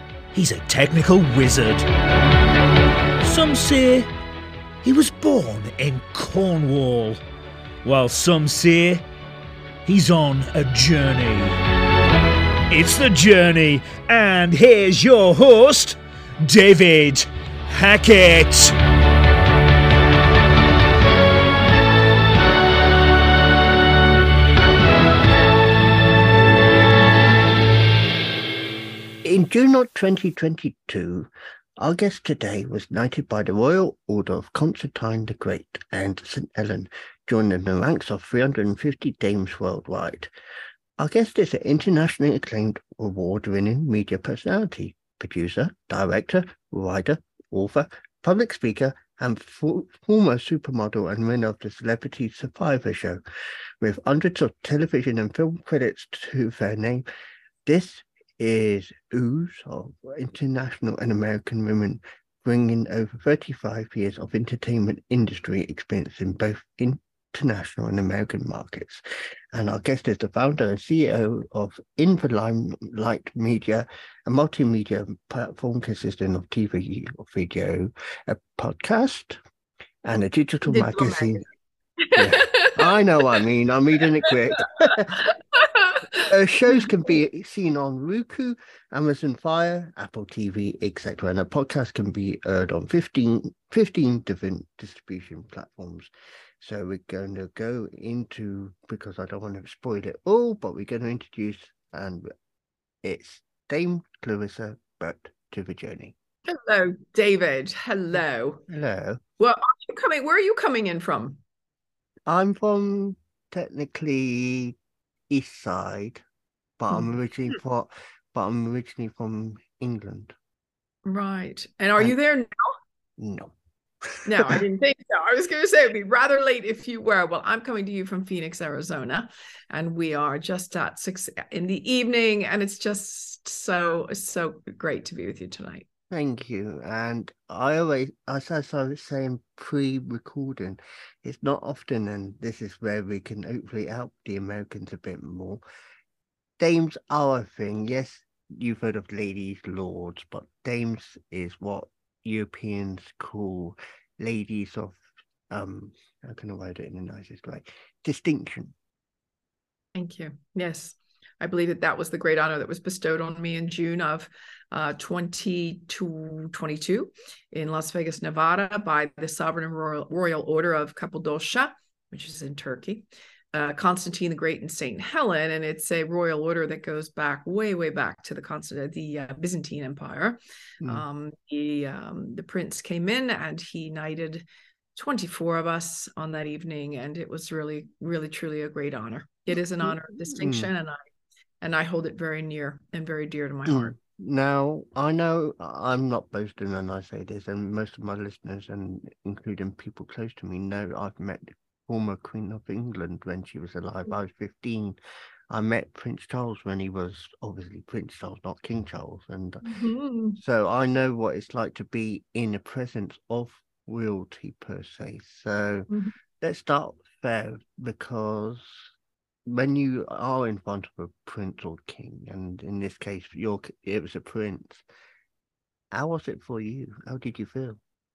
a wizard. Some say he was born in Cornwall, while some say he's on a journey. It's the journey, and here's your host, David Hackett. In June of 2022, our guest today was knighted by the Royal Order of Constantine the Great and St. Helen, joining the ranks of 350 dames worldwide. Our guest is an internationally acclaimed award winning media personality, producer, director, writer, author, public speaker, and former supermodel and winner of the Celebrity Survivor show. With hundreds of television and film credits to their name, this Who's Who of international and American women bringing over 35 years of entertainment industry experience in both international and American markets. And our guest is the founder and CEO of In the Limelight Media, a multimedia platform consisting of TV or video, a podcast, and a digital, digital magazine. magazine. yeah. I know what I mean. I'm reading it quick. uh, shows can be seen on Roku, Amazon Fire, Apple TV, etc. And a podcast can be heard on 15, 15 different distribution platforms. So we're going to go into, because I don't want to spoil it all, but we're going to introduce, and it's Dame Clarissa Burt to the journey. Hello, David. Hello. Hello. Well, are you coming? Where are you coming in from? I'm from technically east side, but I'm hmm. originally from, but I'm originally from England. Right. And are and, you there now? No. no, I didn't think so. I was going to say it'd be rather late if you were. Well, I'm coming to you from Phoenix, Arizona, and we are just at six in the evening, and it's just so so great to be with you tonight. Thank you. And I always, as I was saying pre-recording, it's not often, and this is where we can hopefully help the Americans a bit more. Dames are a thing. Yes, you've heard of ladies, lords, but dames is what Europeans call ladies of um how can I word it in the nicest way? Distinction. Thank you. Yes. I believe that that was the great honor that was bestowed on me in June of uh, 2022 in Las Vegas, Nevada, by the Sovereign Royal, Royal Order of Cappadocia, which is in Turkey. Uh, Constantine the Great and Saint Helen, and it's a royal order that goes back way, way back to the Constant, the uh, Byzantine Empire. Mm. Um, he, um, the prince came in and he knighted 24 of us on that evening, and it was really, really, truly a great honor. It is an honor, of distinction, mm. and I and I hold it very near and very dear to my mm. heart. Now, I know I'm not boasting when I say this, and most of my listeners, and including people close to me, know I've met the former Queen of England when she was alive. I was 15. I met Prince Charles when he was obviously Prince Charles, not King Charles. And mm-hmm. so I know what it's like to be in the presence of royalty per se. So mm-hmm. let's start there because when you are in front of a prince or king, and in this case, your it was a prince. How was it for you? How did you feel?